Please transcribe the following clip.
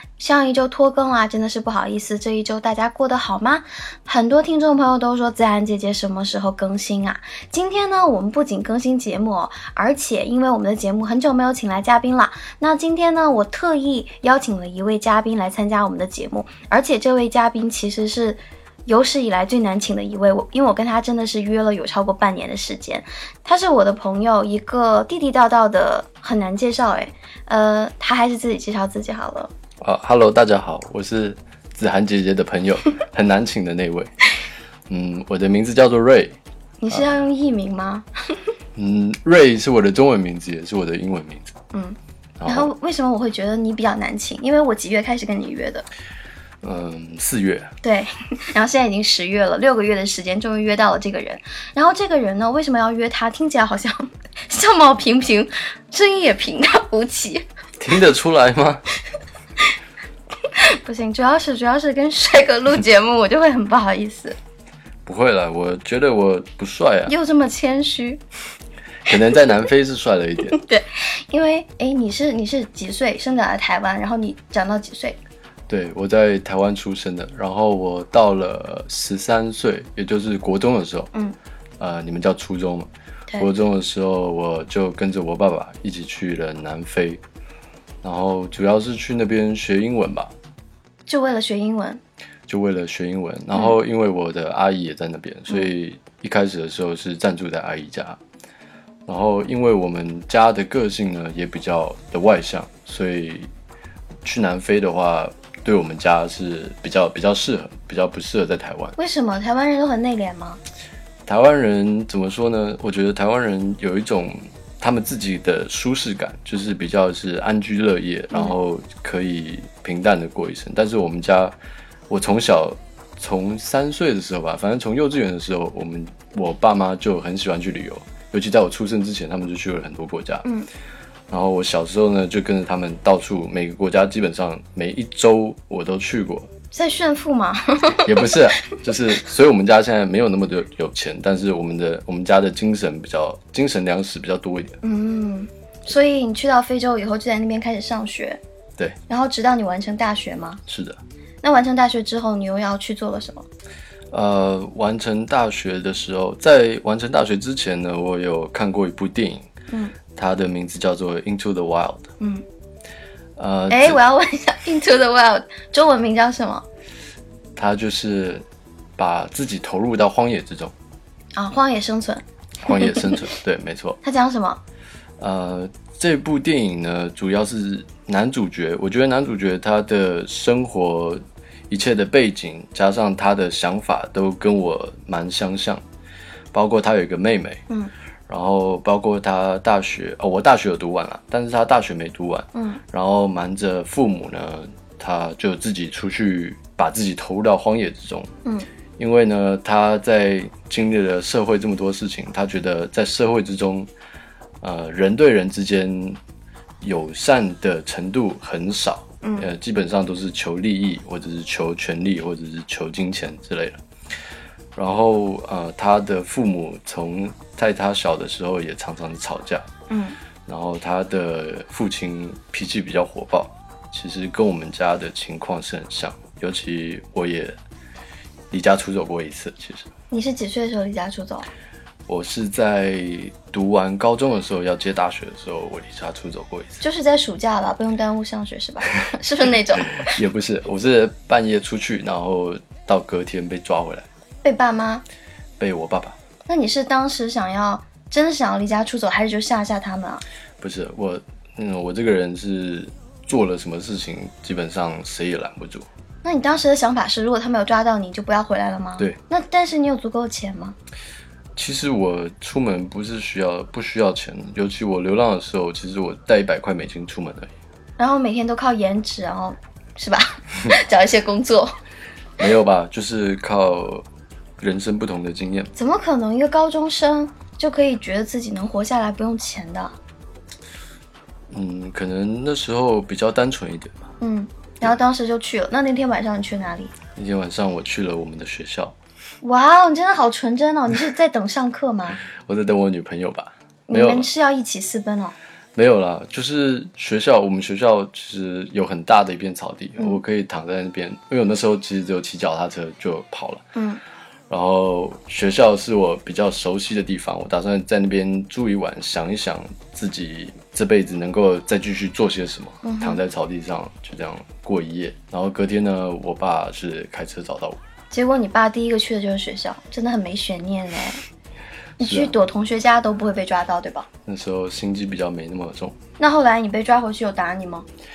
上一周拖更啊，真的是不好意思。这一周大家过得好吗？很多听众朋友都说子涵姐姐什么时候更新啊？今天呢，我们不仅更新节目哦，而且因为我们的节目很久没有请来嘉宾了，那今天呢，我特意邀请了一位嘉宾来参加我们的节目，而且这位嘉宾其实是。有史以来最难请的一位，我因为我跟他真的是约了有超过半年的时间，他是我的朋友，一个地地道道的很难介绍诶，呃，他还是自己介绍自己好了。啊、哈 h e l l o 大家好，我是子涵姐姐的 朋友，很难请的那位。嗯，我的名字叫做瑞，你是要用艺名吗？嗯，瑞是我的中文名字，也是我的英文名字。嗯，然然后后为什么我会觉得你比较难请？因为我几月开始跟你约的？嗯，四月，对， 然后现在已经十月了，六个月的时间终于约到了这个人。然后这个人呢，为什么要约他？听起来好像 相貌平平，声音也平淡无奇。听得出来吗？ 不行，主要是主要是跟帅哥录节目，我就会很不好意思，不会了，我觉得我不帅啊，又这么谦虚。可能在南非是帅了一点。 因为哎，你是你是几岁生长在台湾，然后你长到几岁？对，我在台湾出生的，然后我到了十三岁，也就是国中的时候，嗯，呃，你们叫初中嘛，对国中的时候，我就跟着我爸爸一起去了南非，然后主要是去那边学英文吧，就为了学英文，就为了学英文。然后因为我的阿姨也在那边，所以一开始的时候是暂住在阿姨家。然后因为我们家的个性呢也比较的外向，所以去南非的话，对我们家是比较比较适合，比较不适合在台湾。为什么台湾人都很内敛吗？台湾人怎么说呢？我觉得台湾人有一种他们自己的舒适感，就是比较是安居乐业，然后可以平淡的过一生。但是我们家，我从小从三岁的时候吧，反正从幼稚园的时候，我们我爸妈就很喜欢去旅游，尤其在我出生之前，他们就去了很多国家。嗯，然后我小时候呢，就跟着他们到处每个国家，基本上每一周我都去过，在炫富吗？ 也不是啊，就是，所以我们家现在没有那么多有钱，但是我们的我们家的精神比较精神粮食比较多一点。嗯，所以你去到非洲以后就在那边开始上学，对，然后直到你完成大学吗？是的，那完成大学之后，你又要去做了什么？呃，完成大学的时候，在完成大学之前呢，我有看过一部电影，嗯，它的名字叫做《Into the Wild》。嗯，呃，哎，这我要问一下，《Into the Wild》中文名叫什么？它就是把自己投入到荒野之中，啊，《荒野生存》。荒野生 存。对，没错。它讲什么？呃，这部电影呢，主要是男主角，我觉得男主角他的生活一切的背景，加上他的想法，都跟我蛮相像。包括他有一个妹妹，嗯，然后包括他大学，哦，我大学有读完了，但是他大学没读完，嗯，然后瞒着父母呢，他就自己出去，把自己投入到荒野之中，嗯，因为呢，他在经历了社会这么多事情，他觉得在社会之中，呃，人对人之间友善的程度很少，嗯呃，基本上都是求利益，或者是求权利，或者是求金钱之类的。然后呃，他的父母从在他小的时候也常常吵架，嗯，然后他的父亲脾气比较火爆，其实跟我们家的情况是很像，尤其我也离家出走过一次。其实你是几岁的时候离家出走？我是在读完高中的时候要接大学的时候，我离家出走过一次，就是在暑假吧，不用耽误上学是吧？ 是不是 那种也不是，我是半夜出去，然后到隔天被抓回来，被爸妈？被我爸爸那你是当时想要真的想要离家出走，还是就吓吓他们啊？不是我，嗯，我这个人是做了什么事情，基本上谁也拦不住。那你当时的想法是，如果他没有抓到你，就不要回来了吗？对。那但是你有足够的钱吗？其实我出门不是需要不需要钱，尤其我流浪的时候，其实我带一百块美金出门而已，然后每天都靠颜值，然后是吧？ 找一些工作，没有吧？就是靠人生不同的经验。怎么可能一个高中生就可以觉得自己能活下来不用钱的？嗯，可能那时候比较单纯一点吧。嗯。然后当时就去了。那那天晚上你去哪里？那天晚上我去了我们的学校，哇哦，你真的好纯真哦！你是在等上课吗？我在等我女朋友吧。你 没有们是要一起私奔哦。没有啦，就是学校，我们学校其实有很大的一片草地，我可以躺在那边，因为我那时候其实只有骑脚踏车就跑了。嗯，然后学校是我比较熟悉的地方，我打算在那边住一晚，想一想自己这辈子能够再继续做些什么。躺在草地上就这样过一夜，然后隔天呢，我爸是开车找到我。结果你爸第一个去的就是学校，真的很没悬念嘞。你是去啊躲同学家都不会被抓到，对吧？那时候心机比较没那么重，那后来你被抓回去有打你吗？